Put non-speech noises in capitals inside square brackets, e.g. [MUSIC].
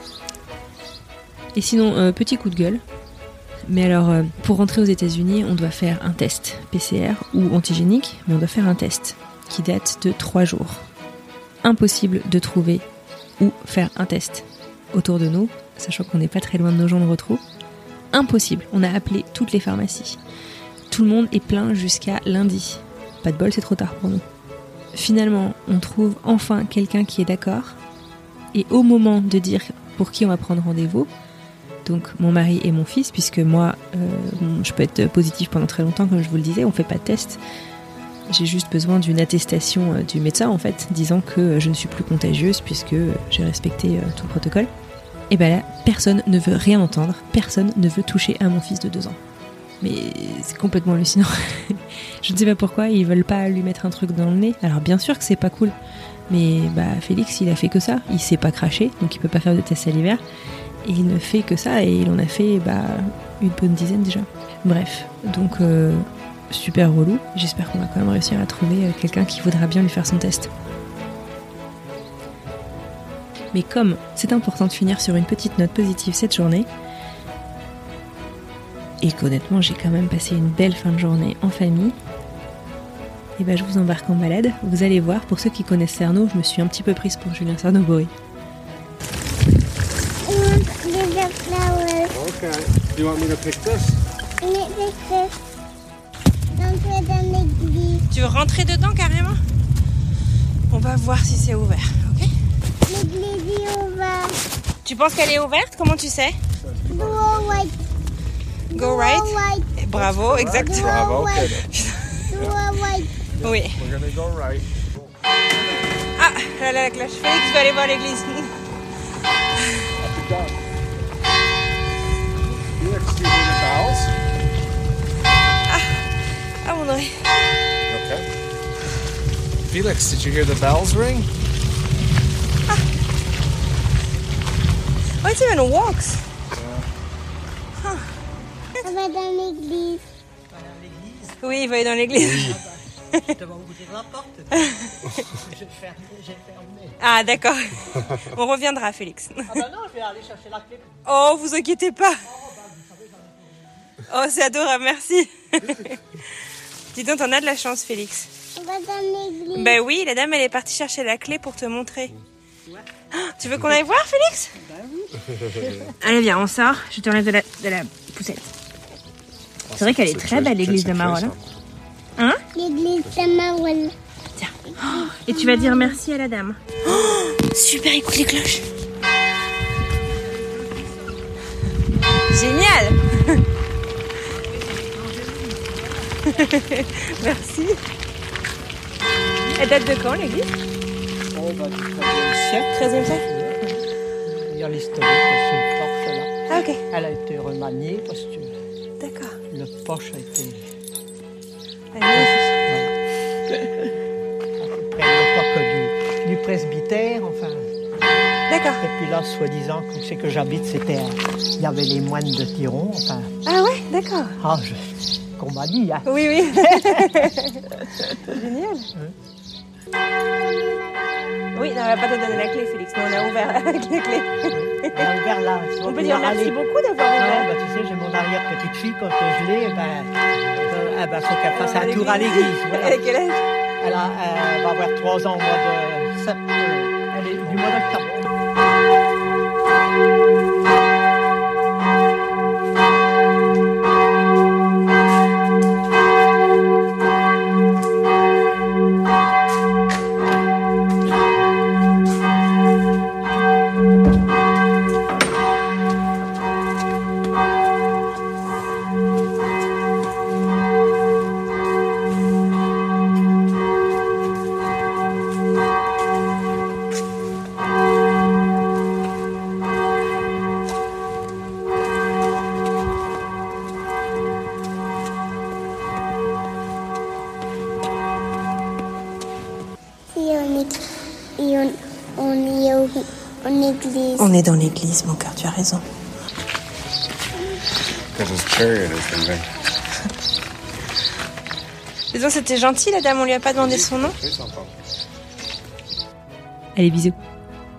Et sinon, euh, petit coup de gueule. Mais alors, euh, pour rentrer aux États-Unis, on doit faire un test PCR ou antigénique, mais on doit faire un test qui date de 3 jours. Impossible de trouver ou faire un test autour de nous, sachant qu'on n'est pas très loin de nos gens de retrouve. Impossible. On a appelé toutes les pharmacies. Tout le monde est plein jusqu'à lundi. Pas de bol, c'est trop tard pour nous. Finalement, on trouve enfin quelqu'un qui est d'accord. Et au moment de dire pour qui on va prendre rendez-vous, donc mon mari et mon fils, puisque moi, euh, je peux être positif pendant très longtemps, comme je vous le disais, on fait pas de test. J'ai juste besoin d'une attestation euh, du médecin, en fait, disant que je ne suis plus contagieuse puisque j'ai respecté euh, tout le protocole. Et ben là, personne ne veut rien entendre, personne ne veut toucher à mon fils de deux ans. Mais c'est complètement hallucinant. [LAUGHS] je ne sais pas pourquoi ils veulent pas lui mettre un truc dans le nez. Alors bien sûr que c'est pas cool. Mais bah Félix, il a fait que ça. Il s'est pas craché, donc il peut pas faire de test salivaire. Et il ne fait que ça, et il en a fait bah, une bonne dizaine déjà. Bref, donc euh, super relou. J'espère qu'on va quand même réussir à trouver euh, quelqu'un qui voudra bien lui faire son test. Mais comme c'est important de finir sur une petite note positive cette journée, et qu'honnêtement j'ai quand même passé une belle fin de journée en famille, et ben je vous embarque en balade. Vous allez voir, pour ceux qui connaissent Cerno, je me suis un petit peu prise pour Julien Cerno-Bory. Okay. Do you want me to pick this? Tu veux rentrer dedans carrément? On va voir si c'est ouvert, ok? L'église est ouverte. Tu penses qu'elle est ouverte? Comment tu sais? Go right. Bravo, exactement. Bravo, okay. [LAUGHS] Oui. We're gonna go right. Ah, là là, la cloche. Félix va aller voir l'église. Up and down. Felix, do you hear the bells? Ah, mon oreille. Okay. Felix, did you hear the bells ring? Oh, it's even walks. On va dans l'église. [LAUGHS] Oui, il va aller dans l'église. Ah, d'accord. On reviendra, Félix. Ah bah non, je vais aller chercher la clé. Oh, vous inquiétez pas. Oh, c'est adorable, merci. [LAUGHS] Dis donc, t'en as de la chance, Félix. On va dans l'église. Ben oui, la dame, elle est partie chercher la clé pour te montrer. Ah, Tu veux qu'on aille voir, Félix? Allez, viens, on sort. Je te enlève de la, de la poussette. C'est vrai qu'elle est très belle, l'église de Marolles. Hein L'église de Marol. Tiens. Oh, Et tu vas dire merci à la dame. Oh, super, écoute les cloches. Génial [LAUGHS] Merci. Elle date de quand l'église? Oh bah du 13e siècle. 13e siècle Il y a l'historique, c'est une porche là. Ah ok, Elle a été remaniée parce que d'accord. Le poche a été Elle après l'époque du, du presbytère, enfin. D'accord. Et puis là, soi-disant, où c'est que j'habite, c'était, il y avait les moines de Tiron, enfin. Ah ouais, d'accord. Ah, je- qu'on m'a dit, hein. Oui, oui. [LAUGHS] Génial. Oui, non, on va pas te donner la clé, Félix, mais on a ouvert avec les clés. On a ouvert là. On peut dire merci beaucoup d'avoir Ah, ouvert. bah, tu sais, j'ai mon arrière-petite-fille, quand je l'ai, ben, euh, ah, ben, faut qu'elle fasse un tour à l'église. voilà. [LAUGHS] Elle a quel âge? Elle, a- elle va avoir trois ans au mois de septembre. Elle est du mois d'octobre. Est dans l'église, mon cœur, tu as raison. Dis donc, [LAUGHS] c'était gentil, la dame, on lui a pas demandé son nom. Allez, bisous.